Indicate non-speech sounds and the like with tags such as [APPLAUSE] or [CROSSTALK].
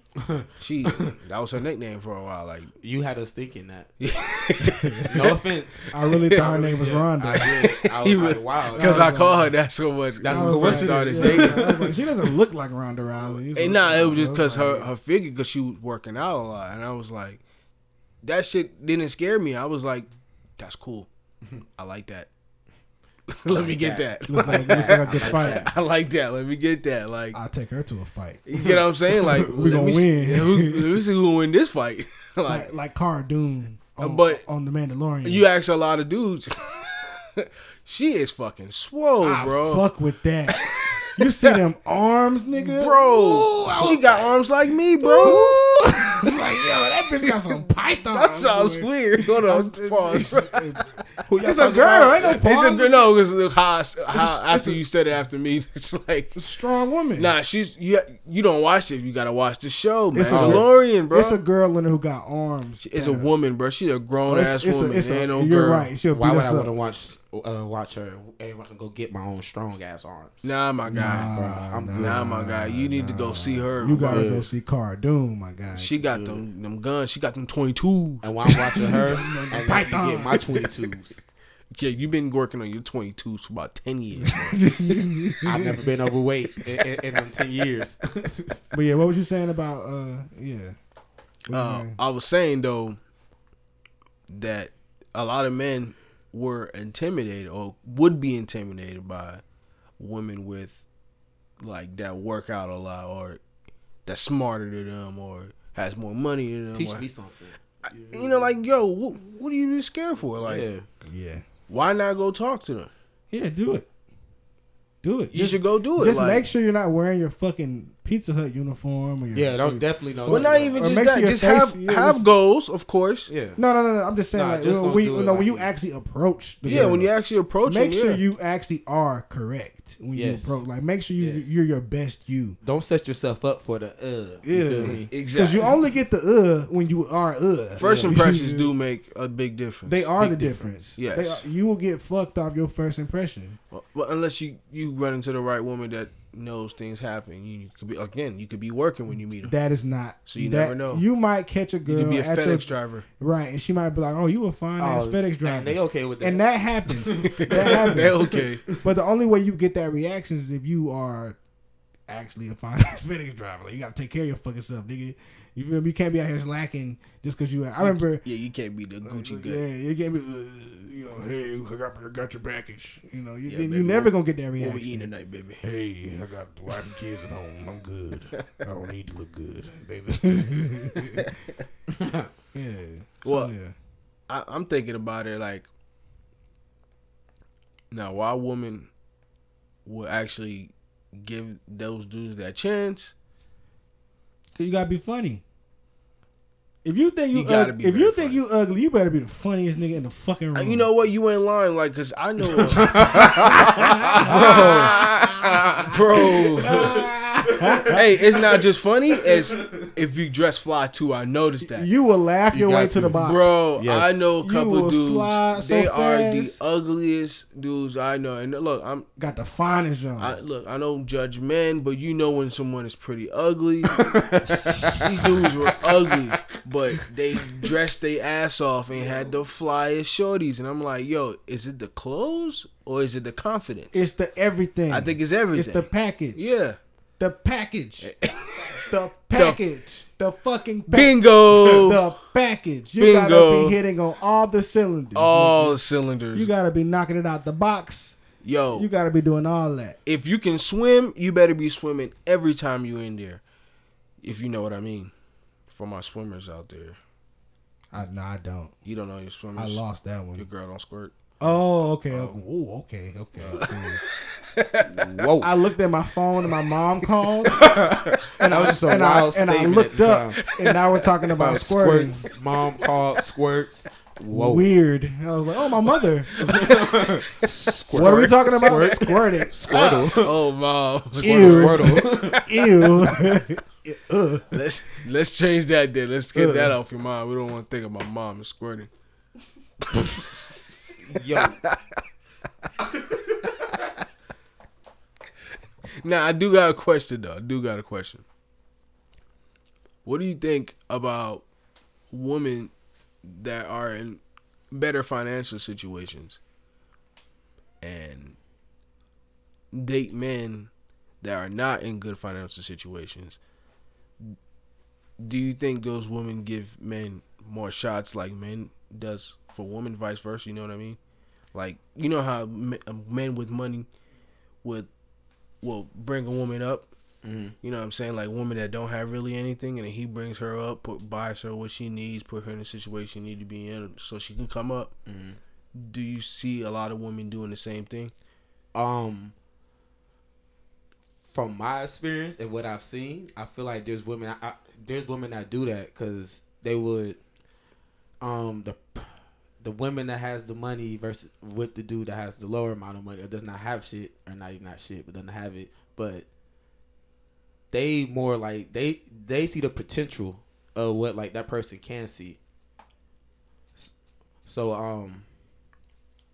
She that was her nickname for a while. Like You had us thinking that. [LAUGHS] no offense. I really thought [LAUGHS] her name was Yeah, Rhonda. I did. I He was like, was- wow. because I was call her that so much. That's I a was coincidence. yeah, I was like, she doesn't look like Ronda Rousey. And nah, it was just because her her figure, because she was working out a lot, and I was like, that shit didn't scare me. I was like, that's cool. I like that. [LAUGHS] Let me get that. [LAUGHS] It was like, it was like a good fight. I like that. Let me get that. Like, I'll take her to a fight. you get what I'm saying? [LAUGHS] Like, We let gonna me see- win. who- [LAUGHS] let me see who gonna win this fight. [LAUGHS] like, Uh, Like like Cara Dune on, But- on the Mandalorian. you ask a lot of dudes. [LAUGHS] she is fucking swole, I bro. fuck with that. You see them arms, nigga? bro, she got arms like me, bro. I was like, yo, that bitch got some python. [LAUGHS] That sounds weird. Hold on, pause. [LAUGHS] Who y'all It's a talking girl, about? ain't no It's a pause. no, because how, how it's after a- you said it after me, [LAUGHS] it's like Strong woman. nah, she's you. You don't watch it. You gotta watch the show, man. It's It's a- bro. It's a girl in there who got arms. it's a that- woman, bro. She's a grown It's- ass it's a- woman. it's a- ain't no you're girl. right. She'll Why beat would us I want to up. watch uh, watch her and want to go get my own strong ass arms? Nah, my guy. Nah, I'm Nah, good. my guy. You need to go see her. You gotta bro. go see Cara Dune, my guy. She got them them guns. She got them twenty two. And while I'm watching her, I'm going Python. to get my 22s. Yeah, you've been working on your twenty twos for about [LAUGHS] ten years. bro. I've never been overweight in, in, in them [LAUGHS] 10 years. But yeah, what was you saying about? uh Yeah, What you Uh, saying? I was saying though that a lot of men were intimidated or would be intimidated by women with like that work out a lot or that's smarter than them or has more money than them. Teach or- me something. you know, like yo, what, what are you just scared for? Like, yeah. yeah, why not go talk to them? yeah. Do it. Do it. You should go do it. Just like, make sure you're not wearing your fucking Pizza Hut uniform. Or your, [LAUGHS] Yeah, your- don't definitely know. Well, not even Or just make sure that. your Just face- have yeah, have just- goals, of course. Yeah, Yeah. No, no, no, no. I'm just saying, Nah, like, just when, don't we, do it no, when like you you- actually approach, the when girl, you actually approach make them, sure yeah. you actually are correct when Yes. you approach. Like, make sure you Yes. you're your best you. Don't set yourself up for the uh. Yeah. You feel me? Because exactly. you only get the uh when you are uh. [LAUGHS] First Yeah. [LAUGHS] impressions do make a big difference. They are Big the difference. difference. Yes. They are, you will get fucked off your first impression. Well, well, unless you you run into the right woman that knows things happen. You, you could be again. You could be working when you meet her. That is not. So you that- never know. You might catch a you girl could be a at FedEx your, [LAUGHS] driver. right, and she might be like, "Oh, you a fine ass Oh, FedEx And they driver," okay with that. and that [LAUGHS] happens. that happens. They [LAUGHS] okay. But the only way you get that reaction is if you are actually a fine [LAUGHS] ass FedEx driver. Like, you got to take care of your fucking self, nigga. You feel me? You can't be out here slacking just because you. I remember. Yeah, you can't be [LAUGHS] the Gucci Yeah, guy. you can't be. uh, You know, hey, I got, I got your package. You know, you, Yeah, then you baby, never gonna get that What we eating reaction. tonight, baby? Hey, I got the wife and kids at home. I'm good. [LAUGHS] I don't need to look good, baby. [LAUGHS] yeah. So, Well, yeah. I, I'm thinking about it like now. Why women will actually give those dudes that chance? Cause you gotta be funny. If you think you, You gotta ug- be if very you think funny. you ugly, you better be the funniest nigga in the fucking Uh, room. [LAUGHS] You know what? You ain't lying, like, cause I know, [LAUGHS] bro. bro. hey, it's not just funny. It's if you dress fly too. I noticed that, you will laugh your You way got to the to. box, bro. Yes. I know a You couple will dudes. slide so they are the fast. ugliest dudes I know. And look, I'm Got the finest joint. I, look. I don't judge men, but you know when someone is pretty ugly. These dudes were ugly, but they dressed their ass off and had the flyest shorties. And I'm like, yo, is it the clothes or is it the confidence? It's the everything. I think it's it's everything. the package. yeah. the [LAUGHS] package, the package, the fucking package, [LAUGHS] Bingo. the package. You gotta Bingo. be hitting on all the cylinders. All nigga. cylinders. you gotta be knocking it out the box. yo, You gotta be doing all that. if you can swim, you better be swimming every time you're in there. If you know what I mean. For my swimmers out there. I, no, I don't. You don't know your swimmers. I lost that Your one. girl don't squirt. Oh, okay. okay. Ooh, okay, okay. cool. Whoa. I looked at my phone and my mom [LAUGHS] called, that was just a and I wild and statement. I at looked the up, time. and now we're talking about [LAUGHS] About squirting. Uh, squirts. Mom called squirts. Whoa. Weird. I was like, oh, my [LAUGHS] mother. Squirt. What are we talking about? Squirting. Squirtle. Oh mom. Squirtle. [LAUGHS] Ew. [LAUGHS] let's let's change that then. Let's get that off your mind. We don't want to think about mom and squirting. Squirtle. Yo. Now I do got a question though. I do got a question. What do you think about women that are in better financial situations and date men that are not in good financial situations? Do you think those women give men more shots like men does for women, vice versa? You know what I mean? Like you know how me- men with money would will bring a woman up you know what I'm saying? Like women that don't have really anything, and then he brings her up, put, buys her what she needs, put her in the situation she need to be in, so she can come up. Do you see a lot of women doing the same thing? Um, from my experience and what I've seen, I feel like there's women. I, I, there's women that do that because they would. Um the the women that has the money versus with the dude that has the lower amount of money or does not have shit or not even not shit but doesn't have it, but they more like they they see the potential of what like that person can see. S- So um